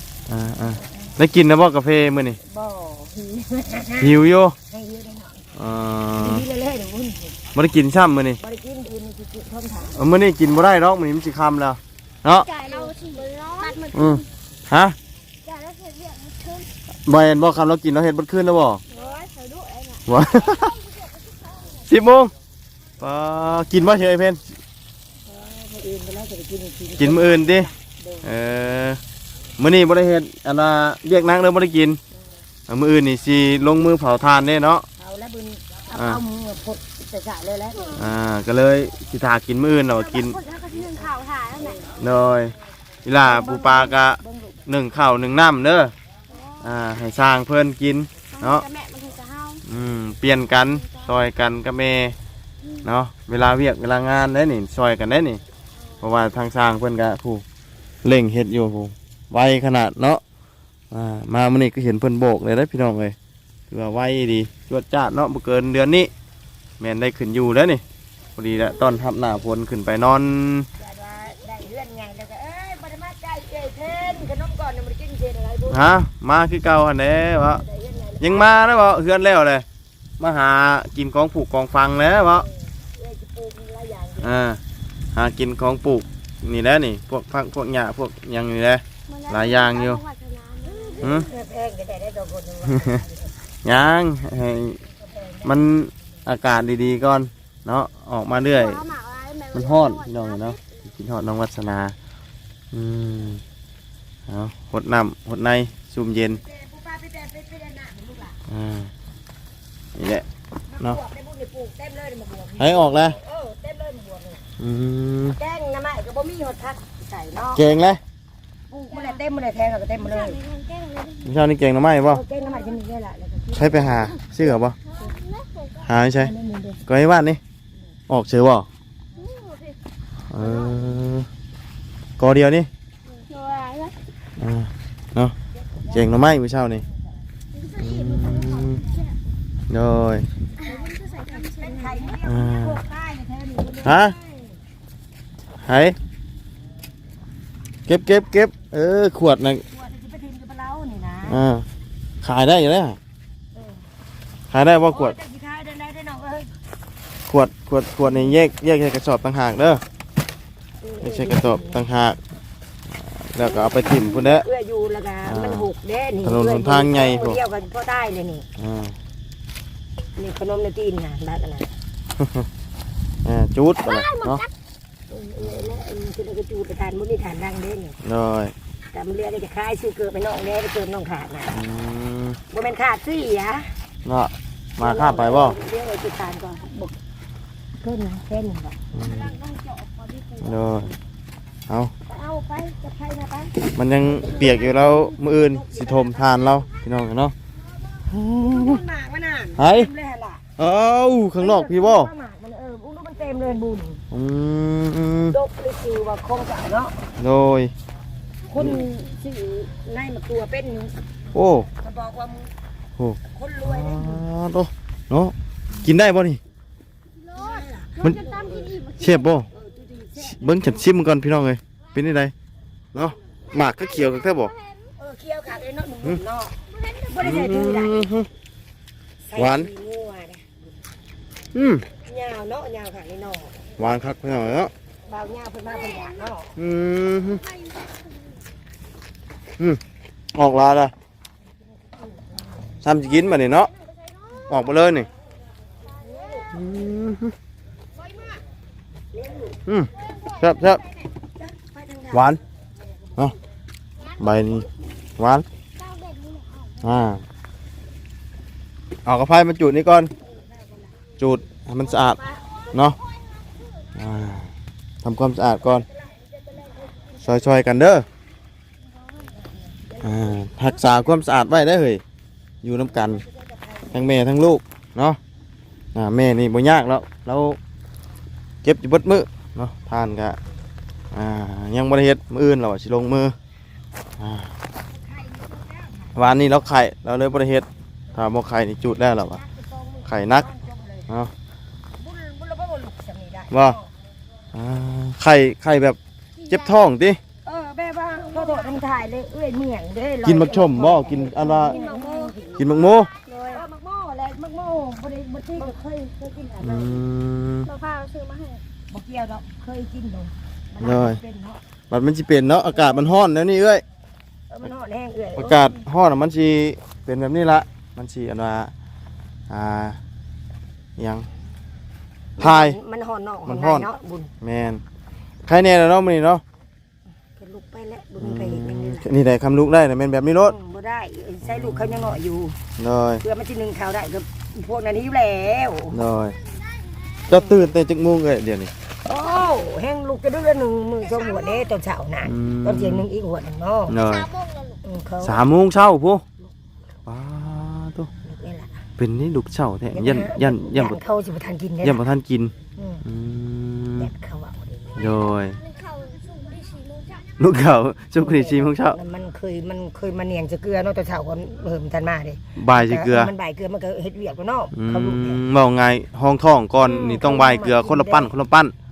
อ่าอ่าได้กินนะบ่กาแฟมื้อนี่บ่ หิวอยู่ให้เยอะได้หน่อยอ่ากินเรื่อยๆเดี๋ยววุ่นบ่ได้กินซ้ำมื้อนี่บ่ได้กินอื่นสิกินท่อมถามเออมื้อนี้กินบ่ได้ดอกมื้อนี้มันสิค่ำแล้วเนาะจ่ายเราสิบ่ร้อนมันอืมฮะจ่ายแล้วเสียเรียกมันขึ้นบ่เห็นบ่คำเรากินเราเฮ็ดบ่คืนแล้วบ่ร้อยใส่ดุไอ้น่ะวะสิบโมงปากินบ่เฉยเพิ่นคนอื่นไปแล้วจะไปกินอีกทีกินมื้ออื่นดิเออมื้อนี้บ่ได้เฮ็ดอันว่าเรียกนางเด้อบ่ได้กินเอา มื้ออื่นนี่สิลงมือเผาทานเด้เนาะ เอาแล้วบุญเอาอ่าเอามือพดจะสะเลยแล้วอ่า ก็เลยสิทากินมื้ออื่นแล้วก็กินคนแล้วก็ที่หนึ่งข่าวถ่ายแล้วแหละโดยอีหล่าปูปลากะหนึ่งข้าวหนึ่งน้ำเด้อ อ่า ให้สร้างเพิ่นกิน เนาะ แม่มันถึงจะเฮาอืม เปลี่ยนกันซอยกันกับแม่เนาะ เวลาเวียกเวลางานได้นี่ซอยกันได้นี่ เพราะว่าทางสร้างเพิ่นก็ผู้เร่งเฮ็ดอยู่ผู้ไวขนาดเนาะ อ่ามามื้อนี้ก็เห็นเพิ่นโบกเลยได้อพี่น้องเอ้ยถือว่าไวดีจวดจ้าดเนาะบ่เกินเดือนนี้ แม่นได้ขึ้นอยู่แล้วนี่พอดีแล้วต้อนรับหน้าฝนขึ้นไปนอนอย่าว่าได้เลื่อนไงแล้วก็เอ้ยบไดมาใจเอ้ยเทนขนมก่อนอนเนี่ยมันกินเจนอะไรบุญฮะมาคือเก่าหั่นแหละวะยังมาแล้วบ่เฮือนแล้วเลยมาหากินของผูกของฟังแล้วบ่เอ้ยจะปลูกหลายอย่างอยู่อ่าหากินของปลูกนี่แหละนี่ พวกพักพวกหญ้าพวกหยังนี่แหละหลายอย่างอยู่ หืมแพงก็ได้ได้ดอกคนหนึ่งยังให้มันอากาศดีๆก่อน เนาะออกมาเรื่อย มันฮ้อนพี่น้องเนาะกินฮอดน้องวัฒนา อืมเอาหดน้ำหดในซุ่มเย็นผู้ป้าไปแต่ไปไปแต่หน้าลูกหลานอ่านี่แหละเนาะได้บุญได้ปลูกเต็มเลยมาบวกให้ออกแล้วเออเต็มเลยมาบวกเลยอืมแกงน้ำไม้ก็บ่มีหดพักใส่เนาะเก่งเลย ปลูกมันได้เต็มมันได้แทงก็เต็มมาเลยเช้านี้เก่งหรือไม่บ่แกงน้ำไม้จะมีแค่ละแล้วก็กินใช้ไปหาซื้อเหรอบ่หาไม่ใช่อันนี้มีเด้อก็ให้วาดนี่ออกเชือบ่เออกอเดียวนี่อ่าเนาะเก่งหรือไม่มื้อเช้านี่อืมโดยเป็นไข่เนี่ยอ่าพวกใต้เนี่ยแท้นี่มันฮะไหเก็บเก็บเก็บเออ ขวดนะขวดจะไปทิ้งกับปลาเล้านี่นะอ่าขายได้อยู่แล้วขายได้ว่าขวดโอ้ยจะสิขายได้ได้ได้น้องเอ้ยขวดขวดขวดนี่แยกแยกใส่กระสอบต่างหากเด้อแยกใส่กระสอบต่างหากแล้วก็เอาไปถิ่มพุ่นเด้อเอื้ออยู่แล้วก็มันหกเด้นี่ถนนหนทางใหญ่พวกเดียวกันพ่อได้เลยนี่อ่านี่ขนมในตีนนะได้กันนะอ่าจูดไปเลยเนาะ เออเออแล้วเออคือเราก็จูไปทานมุ้นี่ทานดังเด้นี่โดยแต่มันเรียกจะคล้ายซื้อเกิดไปน้องแน่ไปเกิดน้องขาดนะอืมบ่แม่นขาดซี่อะเนาะมาข้ามไปบ่เรียกไว้จะทานก่อนบกเพิ่นนะเพิ่นบ่ อืมโดยเอาเอาไปจะไปนะไปมันยังเปียกอยู่แล้วมืออื่นสิทมทานเราพี่น้องเนาะบุญหมากมันน่ะไห้เต็มเลยหั่นล่ะเอ้าข้างนอกพี่บ่หมากมันเออบุญมันเต็มเลยบุญอืม กเลยคือว่าคงจะเนาะโดยคนชื่อในายมาตัวเป็นอยู่โอ้เขาบอกว่ามึงโหคนรวยนะโตเนาะกินได้บ่นี่มันจะตามกินอีกเชียบบ่เบิ่งฉันชิมมันก่อนพี่น้องเอ้ยเป็นจังไดเนาะหมากก็เขียวกันแท้บ่เออเคี้ยวขาดเลยเนาะหนุ่มๆเนาะบ่ได้ใส่ดูได้อืมใส่หวานดีงัวนะอืมยาวเนาะยาวขาดเลยเนาะหวานคักพี่น้องเนาะ บ่าวยาวเพิ่นมาเพิ่นหวานเนาะอืมอืมออกลาละทำจะกินมาเนี่ยเนาะออกมาเลยนี่อืมอืมแซ่บแซ่บหวานเนาะใบนี้หวานอ่าเอากระพรามาจูดนี่ก่อนจูดให้มันสะอาด เนาะอ่า ทำความสะอาดก่อนซอยๆกันเด้ออ่ารักษาความสะอาดไว้ได้อเฮ้ยอยู่น้ำกัน ทั้งแม่ทั้งลูกเนาะอ่าแม่นี่บ่ยากแล้วเราเก็บอยู่เบดมือเนาะทานกะอ่ายังบ่ได้เฮ็ดมืออื่นเราสิลงมืออ่าวานนี้เราไข่เราเลยบ่ได้เฮ็ดถ้าบ่ไข่นี่จุดแล้วหรอวะไข่นักเนาะบุญบุญแล้วบ่บ่ลุกสำนี้ได้ว่า อ่าไข่ไข่แบบเจ็บท้องติเออแม่ว่าขอโทษทำถ่ายเลยเอ้ยเมี่ยงเด้อกินมักชมบ่กินอะไรกินมักโม่กินมักโมเลยเออมักโม่แหละมักโม่บ่ได้บ่ที่ก็เคยเคยกินอะไรอืมเราพาซื้อมาให้บ่เกี่ยวดอกเคยกินดอกมันเลยเป็นเนาะบัดมันสิเป็นเนาะอากาศมันร้อนแล้วนี่เอ้ยเออมันหอดแห้งเอ้ยอากาศร้อนอะมันสิเป็นแบบนี้ละมันสิอันว่าอ่าอิหยัง พาย มันหอนนอกมันในฮ้อนเนาะบุญแมนใครแน่แล้วเนาะมื้อนี้เนาะก็ลุกไปแล้วบุญอืไปเห็นอย่างนี้มล่ะนี่ได้คำลูกได้นะแม่นแบบนี้โลดอืมบ่ได้ใส่ลูกเขายังเหงาะอยู่ เลยเพื่อมันสิหนึงข้าวได้ก็พวกนั้นหิวแล้วเลยเจะตื่นแต่จักโมงเอ้ยเดี๋ยวนี้ โอ้แห้งลูกจะด้วยละหนึ่งมือสองหัวเด้ตอนเช้าน่ะอืม ตอนเที่ยงหนึงอีกหัวหนึงเนาะเลยสามโมงแล้วลูกอืมเขาสามโมงเช้าพูว้าตัว ลูกนี่ล่ะ เป็นนี่ลูกเช้าแท้ยันยันยันบ่เขาสิบ่ทันกินเด้ยันบ่ทันกินอืมอืมแดดเขาเอาดิโดยหนึ่งเข่าสูงได้สี่โมงจ้ะลูกเขาชุกรีชีโมงเช้าแล้วมันเคยมันเคยมาเนียงจะเกลือเนาะตอนเช้าก่อนเพิ่มทันมาเด้บ่ายสิเกลือมันบ่ายเกลือมันก็เฮ็ดเวียกแล้วเนาะอืเขาลูกเนี่ยมเว้าไงห้องท้องก่อนนี่ต้องบ่ายเกลือคนละปั้นคนละปั้น